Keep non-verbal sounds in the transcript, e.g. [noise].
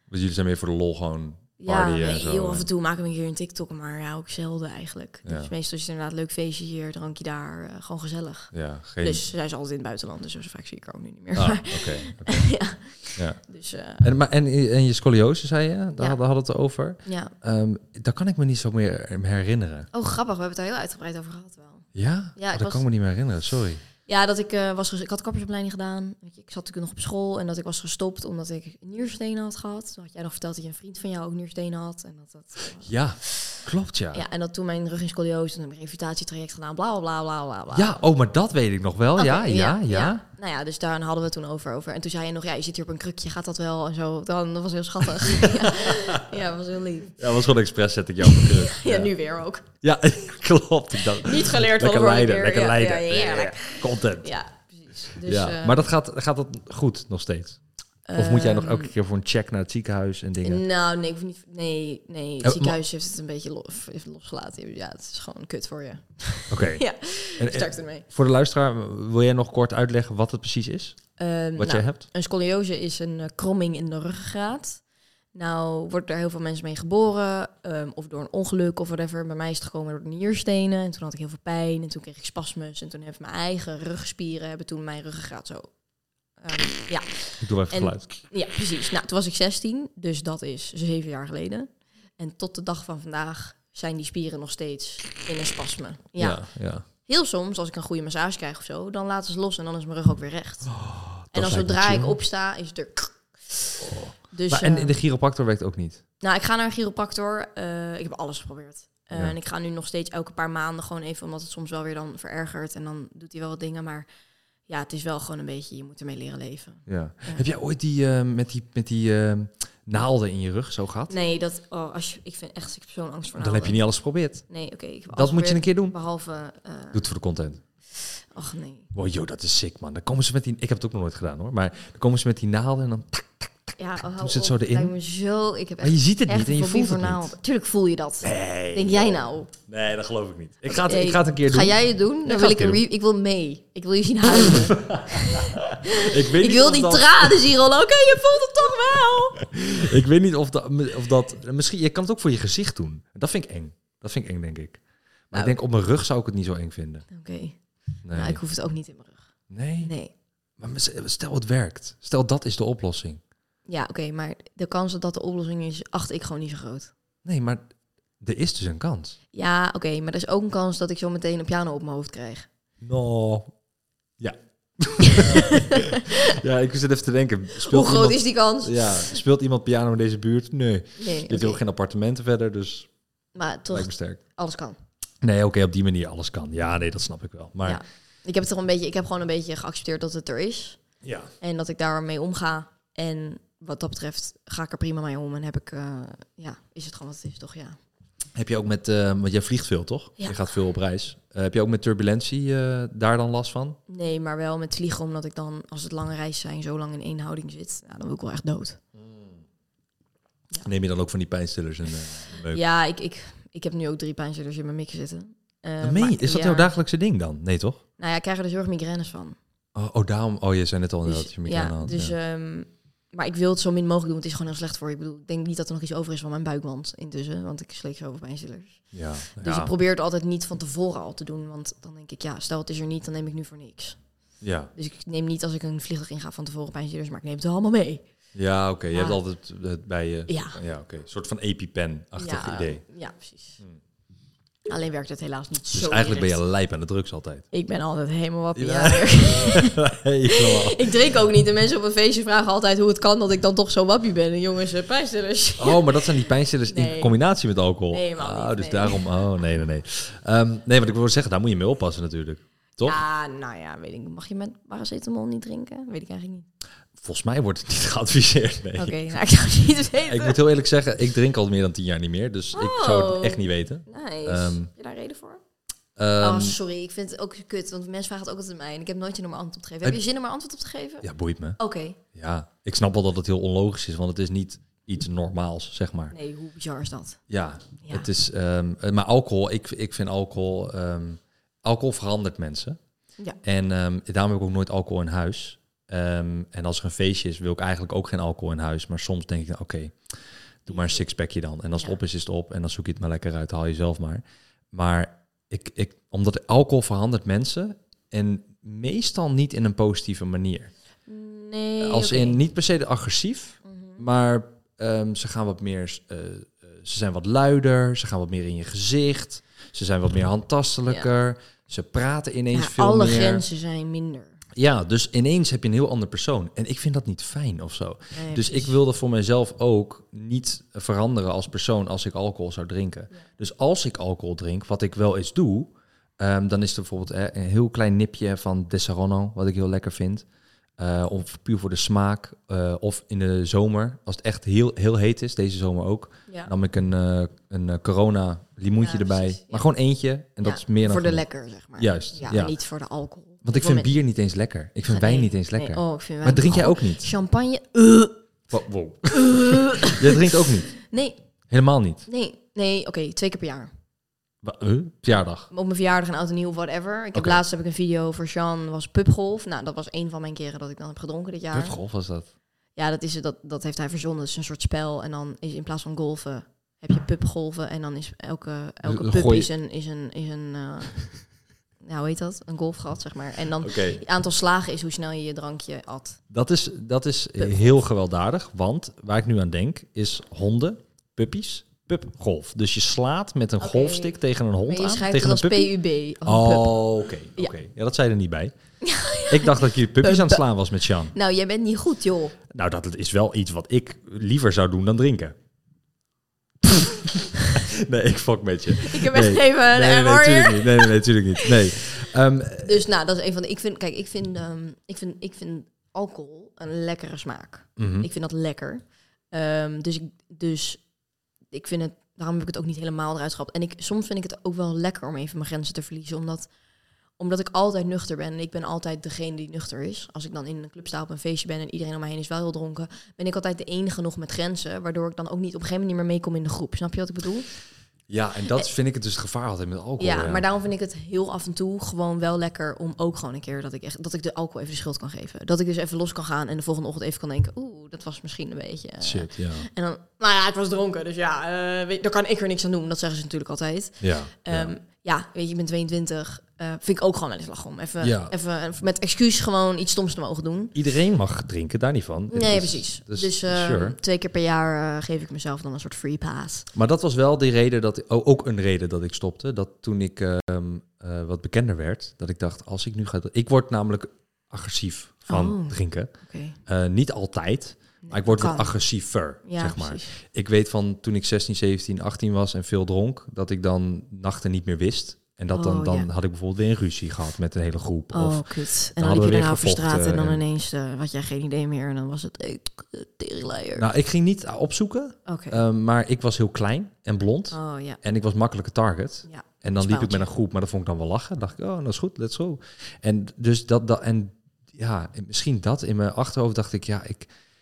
dus jullie zijn meer voor de lol gewoon ja partyen en zo. heel af en toe maken we een keer een TikTok, maar ja, ook zelden eigenlijk. Ja. Dus meestal is het inderdaad leuk feestje hier, drankje daar, eh, gewoon gezellig. Ja, geen... Dus zij is altijd in het buitenland, dus zo vaak zie ik haar ook nu niet meer. Ah, Maar, oké. oké. ja, ja. [laughs] dus eh, En, maar, en, en je scoliose, zei je? Daar hadden- hadden we het over. ja. Ehm, daar kan ik me niet zo meer herinneren. Oh, grappig, we hebben het daar heel uitgebreid over gehad wel. Ja? Ja, Oh, ik dat was- kan ik me niet meer herinneren, sorry. Ja, dat ik, eh, was ges- ik had kappersopleiding gedaan. Weet je, Ik zat natuurlijk nog op school en dat ik was gestopt omdat ik nierstenen had gehad. Toen had jij nog verteld dat je een vriend van jou ook nierstenen had. En dat, dat, eh, Ja, klopt ja. ja. Ja, en dat toen mijn rug in scolioos en een revalidatietraject gedaan, bla bla bla bla bla. bla. oh, maar dat weet ik nog wel. ja, Oké, ja, ja, Nou ja, dus daar hadden we het toen over, over. En toen zei je nog, ja, je zit hier op een krukje, gaat dat wel? En zo, dan, dat was heel [laughs] schattig. ja. ja, dat was heel lief. Ja, was gewoon expres zet ik jou op de kruk. Ja, nu weer ook. Ja, [laughs] klopt. Ik dacht, Niet geleerd lekker van de vorige leiden, keer. lekker Ja, leiden. ja, heerlijk. Content. Ja, precies. Dus, ja. eh, maar dat gaat, gaat dat goed nog steeds? Of moet jij nog ehm, elke keer voor een check naar het ziekenhuis en dingen? Oh, Nou, nee, ik hoef niet, nee, nee het maar- ziekenhuis heeft het een beetje lo- heeft losgelaten. Ja, het is gewoon kut voor je. Oké. [laughs] Ja, En, en Start ermee. voor de luisteraar, wil jij nog kort uitleggen wat het precies is? Ehm, Wat nou, jij hebt? Een scoliose is een eh, kromming in de ruggengraat. Nou, wordt er heel veel mensen mee geboren, ehm, of door een ongeluk of whatever. Bij mij is het gekomen door de nierstenen. En toen had ik heel veel pijn en toen kreeg ik spasmus. En toen hebben mijn eigen rugspieren hebben toen mijn ruggengraat zo. ehm, ja. Ik doe wel even En- geluid. ja, precies. Nou, toen was ik 16, dus dat is zeven jaar geleden. En tot de dag van vandaag zijn die spieren nog steeds in een spasme. ja. ja. ja. Heel soms, als ik een goede massage krijg of zo, dan laten ze los en dan is mijn rug ook weer recht. en dan lijkt me zodra ik chill. Oh. opsta, is het er. Dus, Maar en eh, de chiropractor werkt ook niet. nou, ik ga naar een chiropractor. Eh, ik heb alles geprobeerd. Eh, Ja. En ik ga nu nog steeds elke paar maanden gewoon even, omdat het soms wel weer dan verergert. En dan doet hij wel wat dingen, maar ja, het is wel gewoon een beetje, je moet ermee leren leven. Ja. Heb jij ooit die, eh, met die, met die eh, naalden in je rug zo gehad? Nee, dat, oh, als je, ik vind echt, ik heb zo'n angst voor Dan heb je naalden. niet alles geprobeerd. Nee, oké. ik heb Dat alles moet je een geprobeerd, keer doen. Behalve, eh, Doe het voor de content. ach nee. Wow, joh, dat is sick, man. Dan komen ze met die... Ik heb het ook nog nooit gedaan, hoor. Maar dan komen ze met die naalden en dan... Ja, oh, hou Doen ze het op, zo erin? lijkt me zo, ik heb Maar je echt- ziet het echt niet en je fobie voelt voor het niet. naalden. Tuurlijk voel je dat. Nee. Denk jij nou? Nee, dat geloof ik niet. Ik ga het, ik Hey, ga het een keer doen. Ga jij het doen? Dan ga wil het ik, een doen. re- ik wil mee. Ik wil [laughs] je zien huilen. Ik, weet ik niet wil of die dat- tranen zien rollen. Oké, je voelt het toch wel. Ik weet niet of dat, of dat... Misschien, je kan het ook voor je gezicht doen. Dat vind ik eng. Dat vind ik eng, denk ik. Maar Nou. ik denk, op mijn rug zou ik het niet zo eng vinden. Oké, Nee. nou ik hoef het ook niet in mijn rug. nee. Nee. Maar mis- stel het werkt. Stel dat is de oplossing. Ja, oké, maar de kans dat dat de oplossing is, acht ik gewoon niet zo groot. Nee, maar er is dus een kans. Ja, oké, maar er is ook een kans dat ik zo meteen een piano op mijn hoofd krijg. No. Nou, Ja. [laughs] ja, ik zit even te denken. Speelt Hoe groot iemand, is die kans? Ja, speelt iemand piano in deze buurt? Nee. Nee, Je hebt oké. ook geen appartementen verder, dus maar toch, lijkt me sterk. alles kan. Nee, oké, op die manier alles kan. Ja, nee, dat snap ik wel. Maar Ja. Ik heb, het toch een beetje, ik heb gewoon een beetje geaccepteerd dat het er is. ja. En dat ik daarmee omga. En wat dat betreft ga ik er prima mee om. En heb ik, eh, ja, is het gewoon wat het is, toch? Ja. Heb je ook met, eh, want jij vliegt veel, toch? Ja. Je gaat veel op reis. Eh, heb je ook met turbulentie eh, daar dan last van? Nee, maar wel met vliegen, omdat ik dan, als het lange reizen zijn, zo lang in één houding zit. Nou, dan wil ik wel echt dood. Neem je dan ook van die pijnstillers en eh meuk? Ja, ik, ik, ik heb nu ook drie pijnstillers in mijn mik zitten. Eh, Dan meen je- maar- is dat ja. jouw dagelijkse ding dan? Nee, toch? Nou ja, ik krijg er dus heel erg migraines van. Oh, oh, daarom. Oh, je zei net al Dus- inderdaad dat je migraine ja, had. dus, ja. ehm, maar ik wil het zo min mogelijk doen. Het is gewoon heel slecht voor je. Ik bedoel, ik denk niet dat er nog iets over is van mijn buikwand intussen. Want ik sleep zoveel pijnstillers. Ja, Dus ja. ik probeer het altijd niet van tevoren al te doen. Want dan denk ik, ja, stel het is er niet, dan neem ik nu voor niks. ja. Dus ik neem niet als ik een vliegtuig inga van tevoren pijnstillers, maar ik neem het allemaal mee. Ja, oké. Je hebt Ja. altijd het bij je. Ah. Ja. Ja, oké. Een soort van EpiPen-achtig ja, idee. Ja, precies. Alleen werkt het helaas niet Dus zo eigenlijk ben direct. je lijp aan de drugs altijd. [laughs] Ik ben altijd helemaal wappie. Ja. Ja. Helemaal. [laughs] ik drink ook niet. De mensen op een feestje vragen altijd hoe het kan dat ik dan toch zo wappie ben. En jongens, eh, pijnstillers. Oh, maar dat zijn die pijnstillers in Nee. combinatie met alcohol. Nee, helemaal oh, niet, dus nee. daarom. Oh, nee, nee, nee. Ehm, nee, wat ik wil zeggen, daar moet je mee oppassen natuurlijk. Toch? Ja, nou ja, weet ik. Mag je met paracetamol niet drinken? Weet ik eigenlijk niet. Volgens mij wordt het niet [laughs] geadviseerd. Nee. Oké, nou, ik zou het niet weten. [laughs] Ik moet heel eerlijk zeggen, ik drink al meer dan tien jaar niet meer. Dus ik zou het Oh. echt niet weten. Nice. Ehm, Heb je daar reden voor? Ehm, oh, sorry, ik vind het ook kut, want mensen vragen het ook altijd aan mij en ik heb nooit je nummer antwoord op te geven. Heb je zin om er antwoord op te geven? Ja, boeit me. Oké. Ja, ik snap wel dat het heel onlogisch is, want het is niet iets normaals, zeg maar. Nee, hoe bizar is dat? Ja, Ja. het is. ehm, eh, maar alcohol, ik, ik vind alcohol. ehm, alcohol verandert mensen. Ja. En ehm, daarom heb ik ook nooit alcohol in huis. Ehm, en als er een feestje is, wil ik eigenlijk ook geen alcohol in huis. Maar soms denk ik, nou, oké, doe maar een sixpackje dan. En als Ja. het op is, is het op. En dan zoek je het maar lekker uit, haal je zelf maar. Maar ik, ik, omdat alcohol verandert mensen. En meestal niet in een positieve manier. Nee. Als oké. Mhm. in niet per se agressief, maar ehm, ze gaan wat meer, eh, eh, ze zijn wat luider, ze gaan wat meer in je gezicht, ze zijn wat meer handtastelijker, Ze praten ineens Ja, veel alle meer. grenzen zijn minder. Ja, dus ineens heb je een heel ander persoon. En ik vind dat niet fijn of zo. Nee, Dus ik precies. wil dat voor mezelf ook niet veranderen als persoon als ik alcohol zou drinken. Dus als ik alcohol drink, wat ik wel eens doe, ehm, dan is er bijvoorbeeld eh, een heel klein nipje van Desarano, wat ik heel lekker vind. Eh, of puur voor de smaak. eh, of in de zomer, als het echt heel, heel heet is, deze zomer ook, Ja. nam ik een, eh, een eh, corona limoentje Ja, erbij. precies, ja. Maar gewoon eentje. En dat Ja, is meer dan Voor de genoeg. lekker, zeg maar. Juist, Ja, ja. en niet voor de alcohol. Want ik vind bier niet eens lekker. Ik vind wijn niet eens lekker. oh, ik vind wijn Maar drink jij ook niet? Champagne? Eh, Wow. [laughs] Jij drinkt ook niet? nee, Helemaal niet? nee, nee. Oké, twee keer per jaar. Wa- huh? Verjaardag? Op mijn verjaardag en oud en nieuw, whatever. Ik heb Oké. laatst heb ik een video voor Jean, was pubgolf. Nou, dat was een van mijn keren dat ik dan heb gedronken dit jaar. Pubgolf was dat? Ja, dat, is, het, dat, dat heeft hij verzonnen. Dat is een soort spel. En dan is in plaats van golven heb je pubgolven. En dan is elke, elke dan pub gooi je- is een... Is een, is een [laughs] eh, nou, hoe heet dat? Een golfgat, zeg maar. En dan Oké. het aantal slagen is hoe snel je je drankje at. Dat is, dat is heel gewelddadig, want waar ik nu aan denk is honden, puppies, pubgolf. Dus je slaat met een Oké. golfstick tegen een hond Maar je aan, schrijft tegen het een als puppy. PUB. of een pub. Oh, oké. oké. Ja. ja. dat zei er niet [laughs] bij. Ik dacht dat je puppies aan het slaan was met Sean. Nou, jij bent niet goed, joh. Nou, dat is wel iets wat ik liever zou doen dan drinken. [laughs] nee, ik fok met je. Ik heb echt Nee. even een nee, nee, nee, error natuurlijk niet. hier. Nee, nee, nee, natuurlijk niet. [laughs] Nee. Ehm, Dus nou, dat is een van de. Ik vind, kijk, ik vind, ehm, ik vind, ik vind alcohol een lekkere smaak. mhm. Ik vind dat lekker. Ehm, dus, ik, dus ik vind het. Daarom heb ik het ook niet helemaal eruit gehaald. En ik, soms vind ik het ook wel lekker om even mijn grenzen te verliezen. Omdat, omdat ik altijd nuchter ben. En ik ben altijd degene die nuchter is. Als ik dan in een club sta op een feestje ben en iedereen om mij heen is wel heel dronken. Ben ik altijd de enige nog met grenzen. Waardoor ik dan ook niet op een gegeven moment niet meer meekom in de groep. Snap je wat ik bedoel? Ja, en dat vind ik het dus het gevaar altijd met alcohol. Ja, maar daarom vind ik het heel af en toe gewoon wel lekker om ook gewoon een keer dat ik echt dat ik de alcohol even de schuld kan geven. Dat ik dus even los kan gaan en de volgende ochtend even kan denken, oeh, dat was misschien een beetje. eh. Shit, ja. En dan, nou ja, ik was dronken, dus ja, eh, weet, daar kan ik er niks aan doen. Dat zeggen ze natuurlijk altijd. Ja, ja. Ehm, ja. weet je, ik ben 22. eh, vind ik ook gewoon wel eens lachen om even, Ja. even eh, met excuus gewoon iets stoms te mogen doen. Iedereen mag drinken, daar niet van. Nee, Dus- precies. Dus, dus- eh, sure. twee keer per jaar eh, geef ik mezelf dan een soort free pass. Maar dat was wel die reden dat, oh, ook een reden dat ik stopte. Dat toen ik ehm, eh, wat bekender werd, dat ik dacht, als ik nu ga... Ik word namelijk agressief van Oh. drinken. Oké. Eh, niet altijd, maar ik word wat kan. agressiever, Ja, zeg maar. precies. Ik weet van toen ik 16, 17, 18 was en veel dronk, dat ik dan nachten niet meer wist. En dat dan, Oh, dan ja. had ik bijvoorbeeld weer een ruzie gehad met een hele groep. Oh, Of kut. dan En hadden dan liep we weer je daarna over gevochten straat en dan en- ineens eh, had jij geen idee meer. En dan was het eh, k- eh, teringleier. Nou, ik ging niet opzoeken, Oké. eh, maar ik was heel klein en blond. Oh ja. En ik was makkelijke target. ja. En dan liep ik Spaaltje. met een groep, maar dan vond ik dan wel lachen. dacht ik, oh, dat is goed, let's go. En dus dat, dat en ja, en misschien dat in mijn achterhoofd dacht ik, ja, ik,